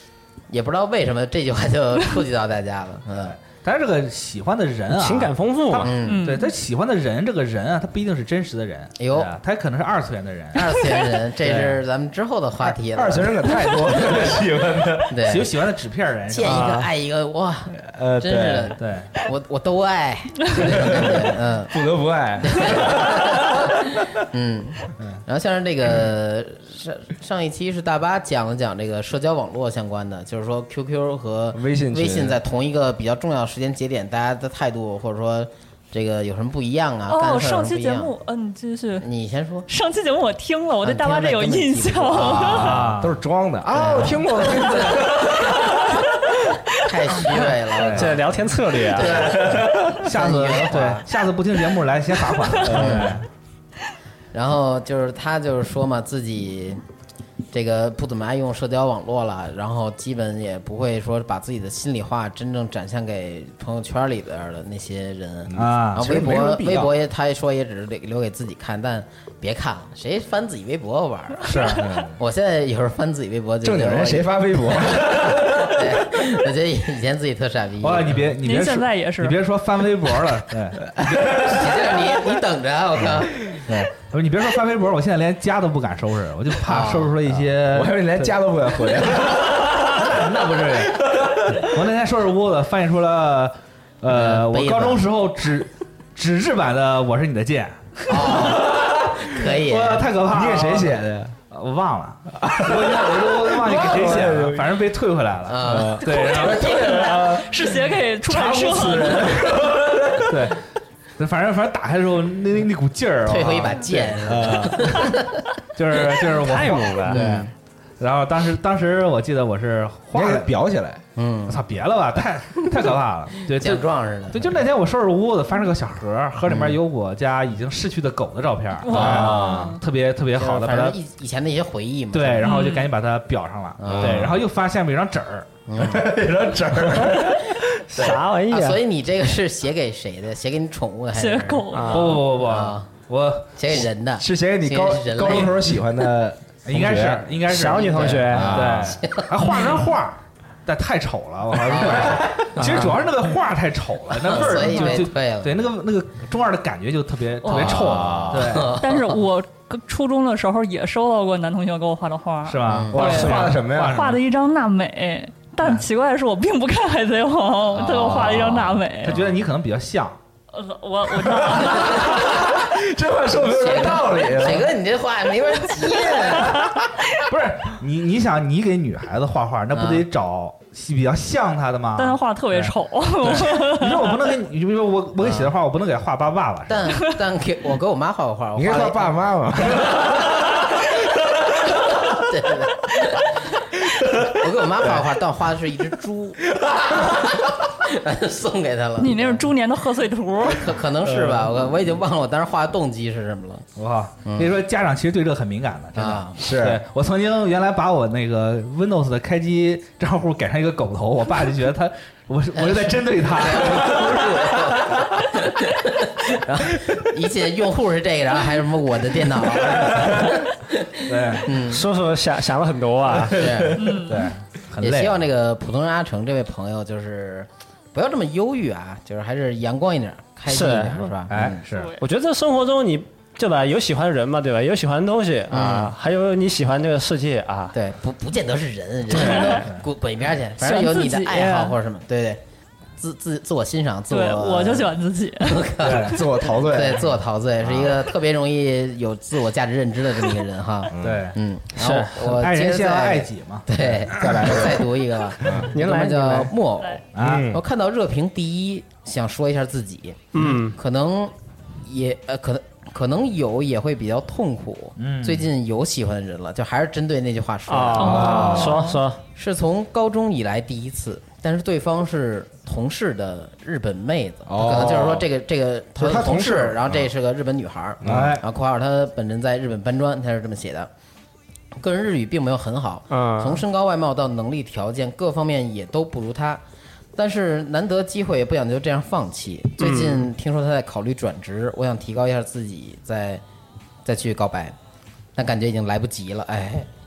也不知道为什么这句话就触及到大家了，嗯。但是这个喜欢的人啊，情感丰富嘛，嗯，对他喜欢的人，这个人啊，他不一定是真实的人，哎呦对啊他可能是二次元的人。二次元人，这是咱们之后的话题了。二学生可太多了， 喜欢的，有对，喜欢的纸片人，见一啊个爱一个，哇，呃，真是对，的，对，我我都 爱，就这种感觉，嗯不得不爱，嗯。然后像是这个上上一期是大巴讲了讲这个社交网络相关的，就是说 QQ 和微信群微信在同一个比较重要时间节点，大家的态度或者说这个有什么不一样啊？干哦，事儿有上期什么不一节样，目，嗯，你继续。你先说。上期节目我听了，我对啊大巴这有印天哪根本记不住象。 啊，都是装的啊，我听过，我听过 太虚伪 了。这聊天策略啊，下次很圆滑对下次不听节目来先罚款。呃对然后就是他就是说嘛，自己这个不怎么爱用社交网络了，然后基本也不会说把自己的心里话真正展现给朋友圈里边的那些人。然啊，后微其实没什么博，必要微博也他也说也只是留留给自己看，但别看了，谁翻自己微博玩儿啊？ 是我现在有时候翻自己微博就正经人谁翻？发微博？ 对我觉得以前自己特傻逼。哇，哦你别你别您现说，在也是你别说翻微博了，对，你你等着啊，我 靠！对，不是你别说翻微博，我现在连家都不敢收拾，我就怕收拾出来一些。啊我还以为连家都不敢回， 那不至于。我那天收拾屋子，发现出了，呃，哎呃我杯子高中时候纸纸质版的《我是你的剑可 以》，。哇，太可怕了！你给谁写的 呀？我忘了，我我我忘记给谁写 哎了，反正被退回来了。嗯啊，对，然后 是写给出版社查无此的。对，对反正反正打开的时候，那那那股劲儿， 退回一哇把剑，就是就是我太猛了对，然后当时当时我记得我是你画还给了它，裱起来，嗯我，操，别了吧，太 太可怕了。对，就奖状似的。对，就那天我收拾屋子，发现个小盒儿，盒里面有我家已经逝去的狗的照片儿，哇哎特别特别好的，把反它正以以前的一些回忆嘛。对，然后我就赶紧把它裱上了，嗯对，然后又发现下面有张纸儿，有张纸儿，啥玩意啊，所儿？以你这个是写给谁的？写给你宠物的还是写狗不啊不不不啊，不，我写给人的？是写给你高写人类高中时候喜欢 的同学，应该是应该是小女同学啊对，还画了张画。但太丑了，我还是不敢。其实主要是那个画儿太丑了，那味儿哦所以就被就退了对那个那个中二的感觉就特别特别臭 哦。对，但是我初中的时候也收到过男同学给我画的画，是吧？哇，对画的什么嗯呀？画的一张娜美，但奇怪的是我并不看《海贼哦王》，他给我画了一张娜美他。觉得你可能比较像，呃我我知道， 这话说的有点道理。啊磊哥，你这话也没法接。 不是你你想你给女孩子画画，那不得嗯找比较像她的吗？但他画的特别丑。 你说我不能给你，你比如说我我给写的画，我不能给画爸爸吧？但但给我给我妈画过画，我你可以画了画一爸妈嘛， 对对对，我给我妈画过画，但我画的是一只猪， 送给她了。你那是猪年的贺岁 图，可可能是嗯吧？我我已经忘了我当时画的动机是什么了我靠，所以说家长其实对这个很敏感的，真的。嗯啊！是对我曾经原来把我那个 Windows 的开机账户改成一个狗头，我爸就觉得他，我是我是在针对他。 然后 一进用户是这个，然后还有什么我的电脑，啊对嗯叔叔想想了很多啊，对，对，很啊也累希。望那个普通人阿成这位朋友就是不要这么忧郁啊，就是还是阳光一点，开心一点是是吧？哎嗯，是我觉得在生活中你对吧，有喜欢的人嘛，对吧？有喜欢的东西啊，还有你喜欢这个世界啊，对，不不见得是人，人都滚滚一边去，反正喜有欢你的自己爱好或者什么，对对，自自自我欣赏，自对我我就喜欢自 己。对，自我陶醉。对 自我陶醉，是一个特别容易有自我价值认知的这么一个人哈。对，嗯，然后我爱接人着先要再爱己嘛。对，再来再读一个吧。您这来么您叫来木偶。来啊嗯我看到热评第一，想说一下自己，嗯，可能也呃，可能可能有也会比较痛苦。嗯最近有喜欢的人了，就还是针对那句话说的，啊，说说是从高中以来第一次，但是对方是同事的日本妹子，哦可能就是说这个这个就是他的同同事啊然后这是个日本女孩儿，哎然后括号她本人在日本搬砖，她是这么写的。个人日语并没有很好，嗯从身高、外貌到能力条件各方面也都不如她，但是难得机会也不想就这样放嗯弃。最近听说她在考虑转职，我想提高一下自己，再再去告白，但感觉已经来不及了。哎，